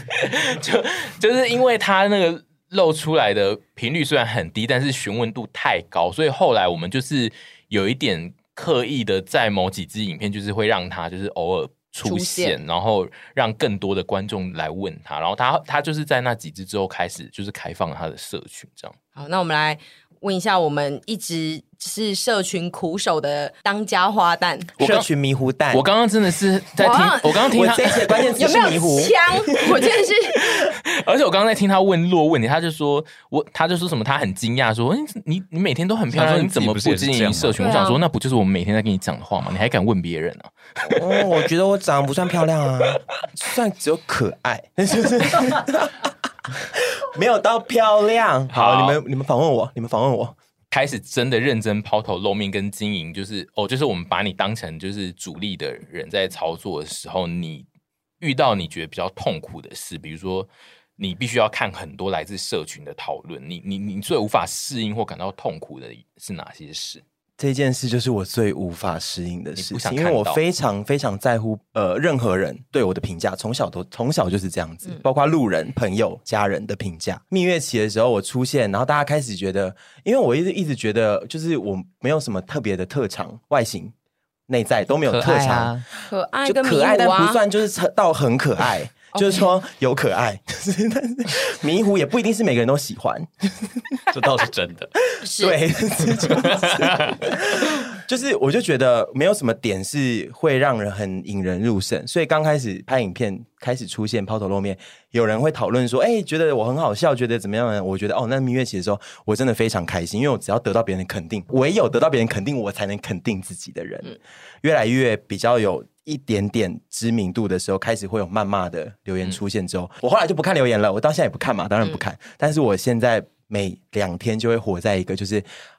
就是因为他那个露出来的频率虽然很低，但是询问度太高，所以后来我们就是有一点刻意的在某几支影片，就是会让他就是偶尔。出出现，现然后让更多的观众来问他，然后他他就是在那几支之后开始就是开放他的社群，这样好，那我们来问一下，我们一直是社群苦手的当家花旦，我刚社群迷糊蛋，我刚刚真的是在听哇，我刚刚听哎我他这一期的关键词有没是有迷糊。枪？我真 的是，而且我刚刚在听他问洛问题，他就说我，他就说什么，他很惊讶说，哎你你你每天都很漂亮，想说你你怎么自己不是经也是这样营吗社群？我对啊想说，那不就是我们每天在跟你讲的话吗？你还敢问别人啊？嗯，我觉得我长得不算漂亮啊，算只有可爱， 但是就是没有到漂亮。好，好你们你们访问我，你们访问我。开始真的认真抛头露面跟经营，就是哦，就是我们把你当成就是主力的人在操作的时候，你遇到你觉得比较痛苦的事，比如说你必须要看很多来自社群的讨论，你你你最无法适应或感到痛苦的是哪些事？这件事就是我最无法适应的你事不想情，看因到为我非常非常在乎呃任何人对我的评价，从小都从小就是这样子，包括路人、朋友、家人的评价。蜜月期的时候我出现，然后大家开始觉得，因为我一直一直觉得就是我没有什么特别的特长，外形、内在都没有特可爱长，啊可爱就跟迷可爱，但糊不啊。哦算就是到很可爱，就是说有可爱， 就是但是迷糊也不一定是每个人都喜欢，这倒是真的。 是对， 就是 就是我就觉得没有什么点是会让人很引人入胜，所以刚开始拍影片开始出现抛头露面，有人会讨论说，哎、觉得我很好笑，觉得怎么样呢？我觉得哦，那蜜月期的时候我真的非常开心，因为我只要得到别人的肯定，唯有得到别人肯定，我才能肯定自己的人，嗯越来越比较有。一点点知名度的时候，开始会有谩骂的留嗯言出现之后，我后来就不看留言了。我到现在也不看嘛，当然不看。但是我现在每两天就会活在一个就是